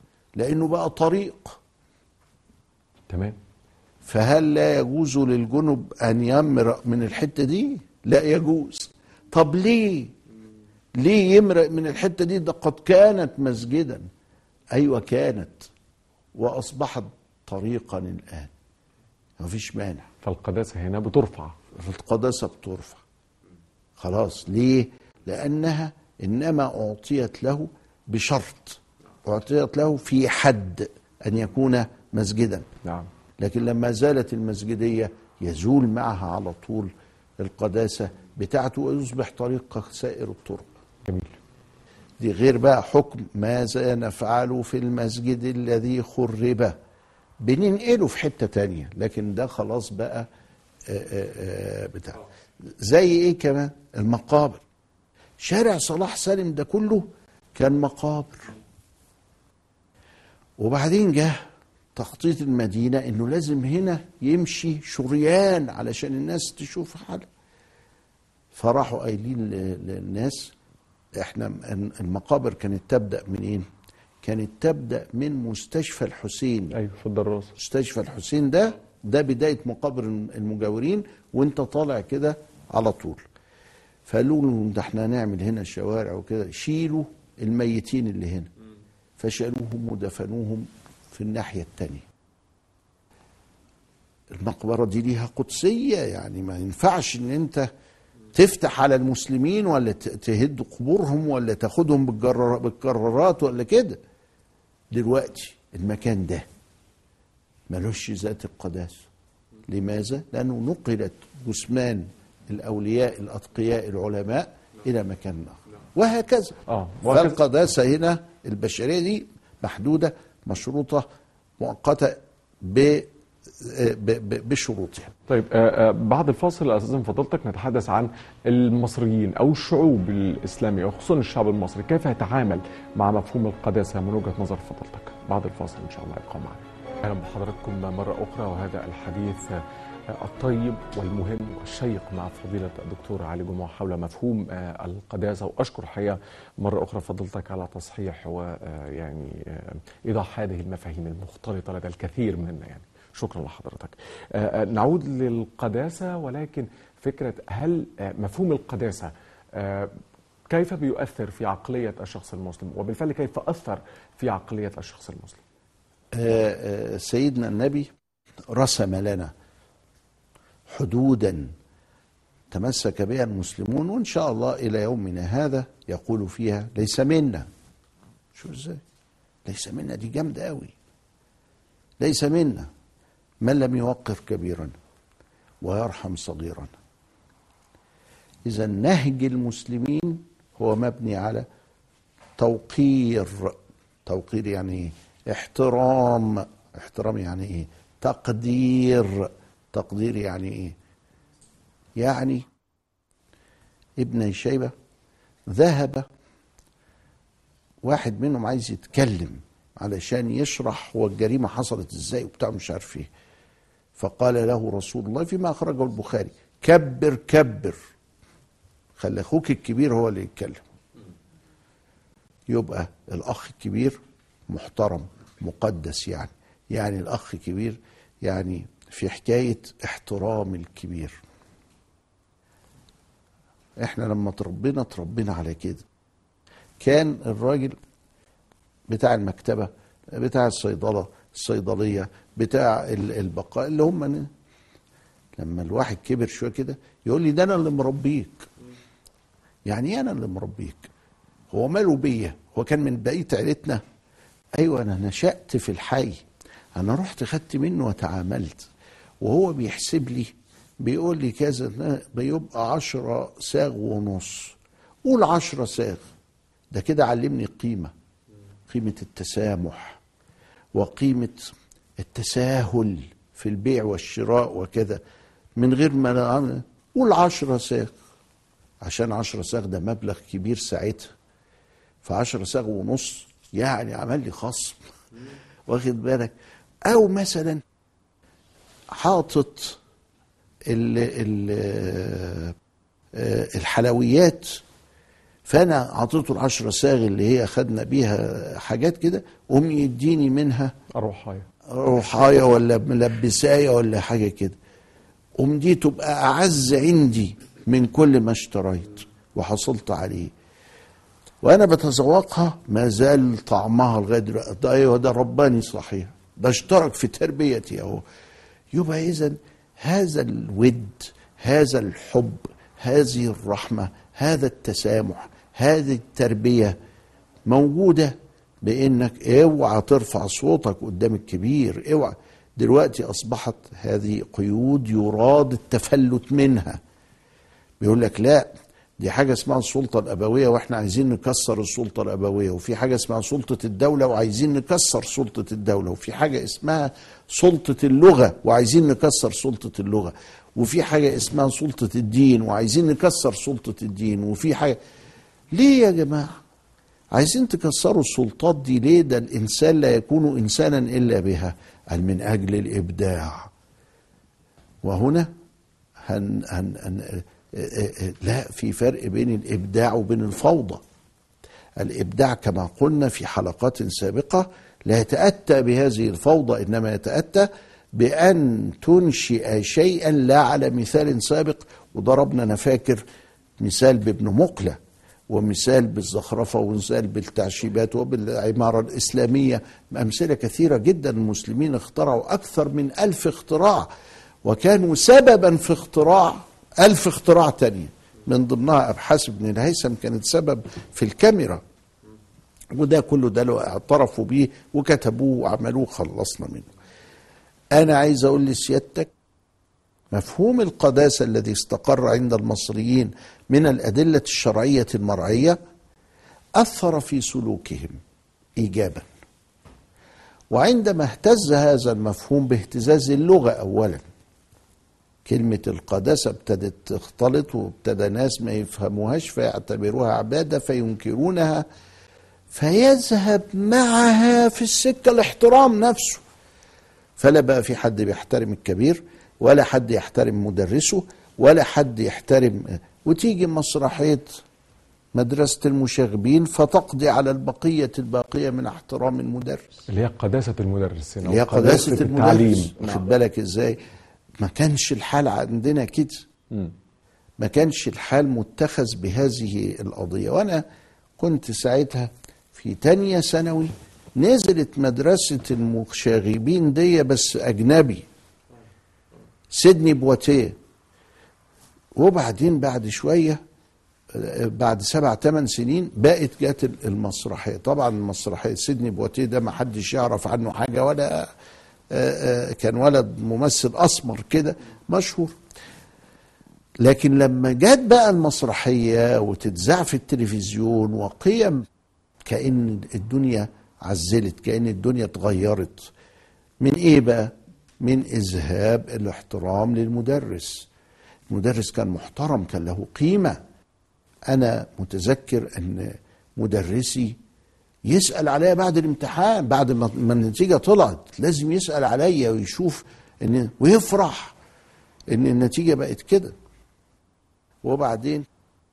لأنه بقى طريق. تمام. فهل لا يجوز للجنب أن يمرق من الحتة دي؟ لا يجوز. طب ليه؟ ليه يمرق من الحتة دي؟ ده قد كانت مسجدا. أيوه كانت. وأصبحت طريقا الآن. مفيش مانع. فالقداسة هنا بترفع. القداسه بترفع. خلاص. ليه؟ لأنها إنما أعطيت له بشرط. اعطيت له في حد أن يكون مسجدا. نعم. لكن لما زالت المسجدية يزول معها على طول القداسة بتاعته ويصبح طريق كسائر الطرق. جميل. دي غير بقى حكم ماذا نفعل في المسجد الذي خرب. بننقله في حتة تانية لكن ده خلاص بقى آه، آه، آه، بتاع. زي إيه كمان؟ المقابر. شارع صلاح سالم ده كله كان مقابر. وبعدين جه تخطيط المدينة إنه لازم هنا يمشي شريان علشان الناس تشوف حالها. فراحوا قايلين للناس إحنا المقابر كانت تبدأ منين؟ كانت تبدأ من مستشفى الحسين. أيوه في الدراسة مستشفى الحسين ده ده بداية مقابر المجاورين وأنت طالع كده على طول. فقالوا لهم ده إحنا هنعمل هنا شوارع وكده شيلوا الميتين اللي هنا. فشالوهم ودفنوهم في الناحية التانية. المقبرة دي ليها قدسية يعني ما ينفعش إن أنت تفتح على المسلمين ولا تهد قبورهم ولا تاخدهم بالكرارات ولا كده. دلوقتي المكان ده ملوش ذات القداسة لماذا؟ لأنه نقلت جثمان الأولياء الأتقياء العلماء إلى مكان آخر. وهكذا. آه،. فالقداسة هنا البشرية دي محدودة مشروطة مؤقتة ب ب- ب- بشروطها. طيب آه، آه، بعد الفاصل أستاذ فضلتك نتحدث عن المصريين أو الشعوب الإسلامية وخصوصا الشعب المصري كيف يتعامل مع مفهوم القداسة من وجهة نظر فضلتك؟ بعد الفاصل إن شاء الله ابقوا معنا. أهلا بحضراتكم مرة أخرى وهذا الحديث آه، الطيب والمهم والشيق مع فضيلة الدكتور علي جمعة حول مفهوم آه، القداسة. وأشكر حقيقة مرة أخرى فضلتك على تصحيح ويعني إيضاح هذه المفاهيم المختلطة لدى الكثير منا يعني. شكرا لحضرتك. آه، آه، نعود للقداسة ولكن فكرة هل آه، مفهوم القداسة آه، كيف بيؤثر في عقلية الشخص المسلم؟ وبالفعل كيف أثر في عقلية الشخص المسلم؟ آه، آه، سيدنا النبي رسم لنا حدودا تمسك بها المسلمون وإن شاء الله إلى يومنا هذا يقول فيها ليس منا. شو إزاي؟ ليس منا دي جامدة قوي ليس منا. من لم يوقر كبيرا ويرحم صغيرا. اذا نهج المسلمين هو مبني على توقير. توقير يعني إيه احترام. احترام يعني إيه تقدير. تقدير يعني إيه؟ يعني ابن شيبة ذهب واحد منهم عايز يتكلم علشان يشرح هو الجريمة حصلت إزاي وبتاع مش عارف إيه. فقال له رسول الله فيما أخرجه البخاري كبر كبر خلي أخوك الكبير هو اللي يتكلم. يبقى الأخ الكبير محترم مقدس يعني يعني الأخ كبير يعني في حكاية احترام الكبير. إحنا لما تربينا تربينا على كده. كان الراجل بتاع المكتبة بتاع الصيدلة الصيدلية بتاع ال- البقاء اللي هم لما الواحد كبر شوية كده يقول لي ده أنا اللي مربيك. يعني إيه أنا اللي مربيك؟ هو ماله بيا؟ هو كان من بقية عيلتنا؟ أيوة أنا نشأت في الحي. أنا رحت خدت منه وتعاملت. وهو بيحسب لي بيقول لي كذا بيبقى عشرة ساغ ونص. قول عشرة ساغ. ده كده علمني قيمة قيمة التسامح وقيمة التساهل في البيع والشراء وكذا. من غير ما قول عشرة ساغ. عشان عشرة ساغ ده مبلغ كبير ساعتها. فعشرة ساغ ونص يعني عمل لي خصم. واخد بالك؟ أو مثلا حاطط ال ال الحلويات. فأنا أعطيته العشرة ساغ اللي هي خدنا بيها حاجات كده قوم يديني منها الروحاية روحاية ولا ملبساية ولا حاجة كده. قوم دي تبقى أعز عندي من كل ما اشتريت وحصلت عليه. وأنا بتذوقها ما زال طعمها لغاية دلوقتي. ده أيوه ده رباني صحيح. ده اشترك في تربيتي أهو. يبقى إذا هذا الود هذا الحب هذه الرحمة هذا التسامح هذه التربية موجودة بإنك اوعى ترفع صوتك قدام الكبير اوعى. دلوقتي أصبحت هذه قيود يراد التفلت منها. بيقول لك لا دي حاجة اسمها السلطة الأبوية وإحنا عايزين نكسر السلطة الأبوية وفي حاجة اسمها سلطة الدولة وعايزين نكسر سلطة الدولة وفي حاجة اسمها سلطة اللغة وعايزين نكسر سلطة اللغة وفي حاجة اسمها سلطة الدين وعايزين نكسر سلطة الدين وفي حاجة. ليه يا جماعة؟ عايزين تكسروا السلطات دي ليه ده الإنسان لا يكون إنسانا إلا بها؟ قال من أجل الإبداع. وهنا هن هن هن لا في فرق بين الإبداع وبين الفوضى. الإبداع كما قلنا في حلقات سابقة لا يتأتى بهذه الفوضى إنما يتأتى بأن تنشئ شيئا لا على مثال سابق. وضربنا أنا فاكر مثال بابن مقلة ومثال بالزخرفة ومثال بالتعشيبات وبالعمارة الإسلامية. أمثلة كثيرة جدا المسلمين اخترعوا أكثر من ألف اختراع وكانوا سببا في اختراع ألف اختراع تانية من ضمنها أبحاث ابن الهيثم كانت سبب في الكاميرا. وده كله ده لو اعترفوا بيه وكتبوه وعملوه خلصنا منه. أنا عايز أقول لسيادتك مفهوم القداسة الذي استقر عند المصريين من الأدلة الشرعية المرعية أثر في سلوكهم إيجابا. وعندما اهتز هذا المفهوم باهتزاز اللغة أولا كلمة القداسة ابتدت تختلط وابتدى ناس ما يفهموهاش فيعتبروها عبادة فينكرونها فيذهب معها في السكة الاحترام نفسه. فلا بقى في حد بيحترم الكبير ولا حد يحترم مدرسه ولا حد يحترم وتيجي مسرحية مدرسة المشاغبين فتقضي على البقية الباقية من احترام المدرس. اللي هي قداسة المدرس هنا اللي هي قداسة المدرس. التعليم. واخد بالك إزاي؟ ما كانش الحال عندنا كده. ما كانش الحال متخذ بهذه القضية. وأنا كنت ساعتها في تانية ثانوي نزلت مدرسة المشاغبين دي بس أجنبي. سيدني بواتيه. وبعدين بعد شوية بعد سبع ثمان سنين بقت جت المسرحية. طبعا المسرحية سيدني بواتيه ده ما حدش يعرف عنه حاجة ولا كان ولد ممثل أسمر كده مشهور. لكن لما جت بقى المسرحية وتتذاع في التلفزيون وقيم كأن الدنيا عزلت كأن الدنيا اتغيرت من إيه بقى؟ من إذهاب الاحترام للمدرس. المدرس كان محترم كان له قيمة. أنا متذكر إن مدرسي يسأل عليا بعد الامتحان بعد ما النتيجة طلعت لازم يسأل عليا ويشوف إن ويفرح إن النتيجة بقت كده. وبعدين